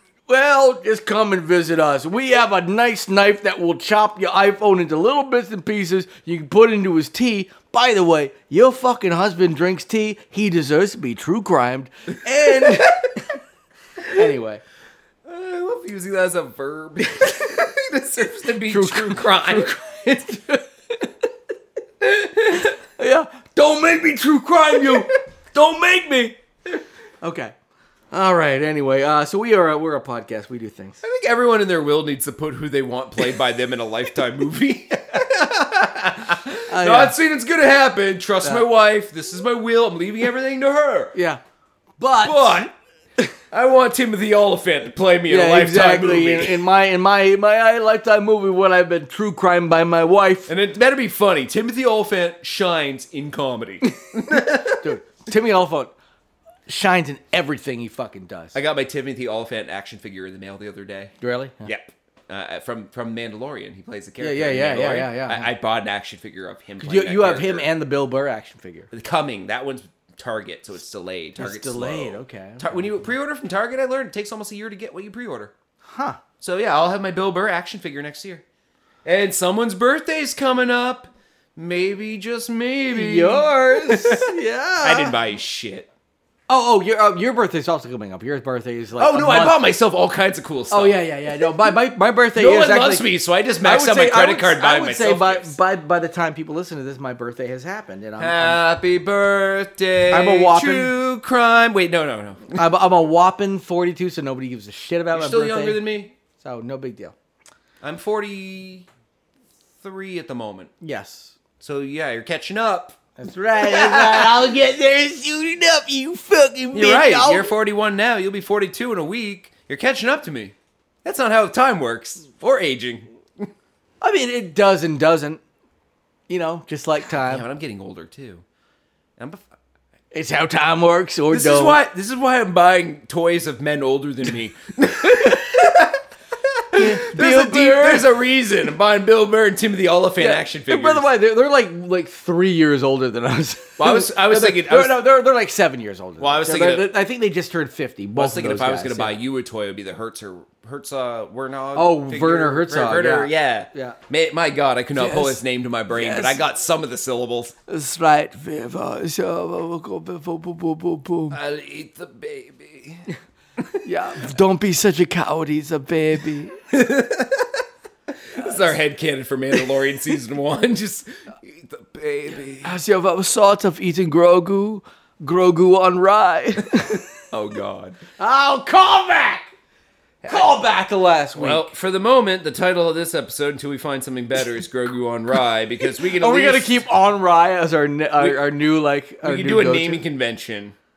Well, just come and visit us. We have a nice knife that will chop your iPhone into little bits and pieces. You can put into his tea. By the way, your fucking husband drinks tea. He deserves to be true crimed. And anyway, I love using that as a verb. it deserves to be true, crime. yeah, don't make me true crime you. don't make me. Okay. All right. Anyway, uh, so we are a, we're a podcast. We do things. I think everyone in their will needs to put who they want played by them in a lifetime movie. Uh, yeah. Not seen it's gonna happen. Trust my wife. This is my will. I'm leaving everything to her. yeah. But I want Timothy Oliphant to play me in a lifetime movie. In, in my in my in my uh, lifetime movie, when I've been true crime by my wife, and it better be funny. Timothy Oliphant shines in comedy. dude, Timmy Elephant shines in everything he fucking does. I got my Timothy Oliphant action figure in the mail the other day. really? Yep. Uh, from from Mandalorian, he plays the character. yeah, in yeah, yeah, Mandalorian. yeah, yeah. I, I bought an action figure of him. You, playing that you have him character. and the Bill Burr action figure. coming. That one's Target, so it's delayed. Target's delayed, slow. okay, Tar- when you pre-order from Target, I learned it takes almost a year to get what you pre-order. Huh. So yeah, I'll have my Bill Burr action figure next year. And someone's birthday's coming up. Maybe just maybe Yours. yeah. I didn't buy shit. Oh, oh, your uh, your birthday's also coming up. Your birthday is like. Oh a no, I month- bought myself all kinds of cool stuff. Oh yeah, yeah, yeah. No, my my, my birthday No is one actually. loves me, so I just I maxed would out say- my credit I would, card I buying would say myself. by, gifts. by by the time people listen to this, my birthday has happened, and I'm, I'm, Happy birthday. I'm a whopping- true crime. Wait, no, no, no. You're I'm, I'm a whopping 42, so nobody gives a shit about my still birthday. younger than me. so no big deal. I'm 43 at the moment. Yes, So yeah, you're catching up. that's right. That's right. I'll get there soon enough. You fucking. You're bitch. right. I'll- You're 41 now. You'll be 42 in a week. You're catching up to me. That's not how time works or aging. I mean, it does and doesn't. You know, just like Yeah, time. but I'm getting older too. I'm bef- It's how time works, or this don't. is why this is why I'm buying toys of men older than me. there's, a Bill deep, Burr. there's a reason I'm buying Bill Burr and Timothy Oliphant Yeah. action And figures. By the way, they're, they're like like three years older than us. Well, I was- I was They're like- thinking- I they're- was- no, they're, they're like seven years older. Well, I was thinking they're- I think they just turned fifty. I was thinking if I was going to buy you a toy, it would be the Herzer Herzog Wernog. Oh, figure. Werner Herzog, uh, Werner, yeah. yeah, Yeah. Ma- My, God, I could not pull Yes. his name to my brain, but Yes. I got some of the syllables. That's right, Viva. So, uh, boom, boom, boom, boom, boom. I'll eat the baby. Yeah. Don't be such a coward. He's a baby. This is our headcanon for Mandalorian season one. Just eat the baby. Has you ever thought of eating Grogu? Grogu on rye. Oh God. oh, call back. Call back to last week. Well, for the moment, the title of this episode, until we find something better, is Grogu on Rye because we can. at Are Oh, we gonna least- keep on rye as our ne- our, our new like? Our We can new do a go-to? naming convention.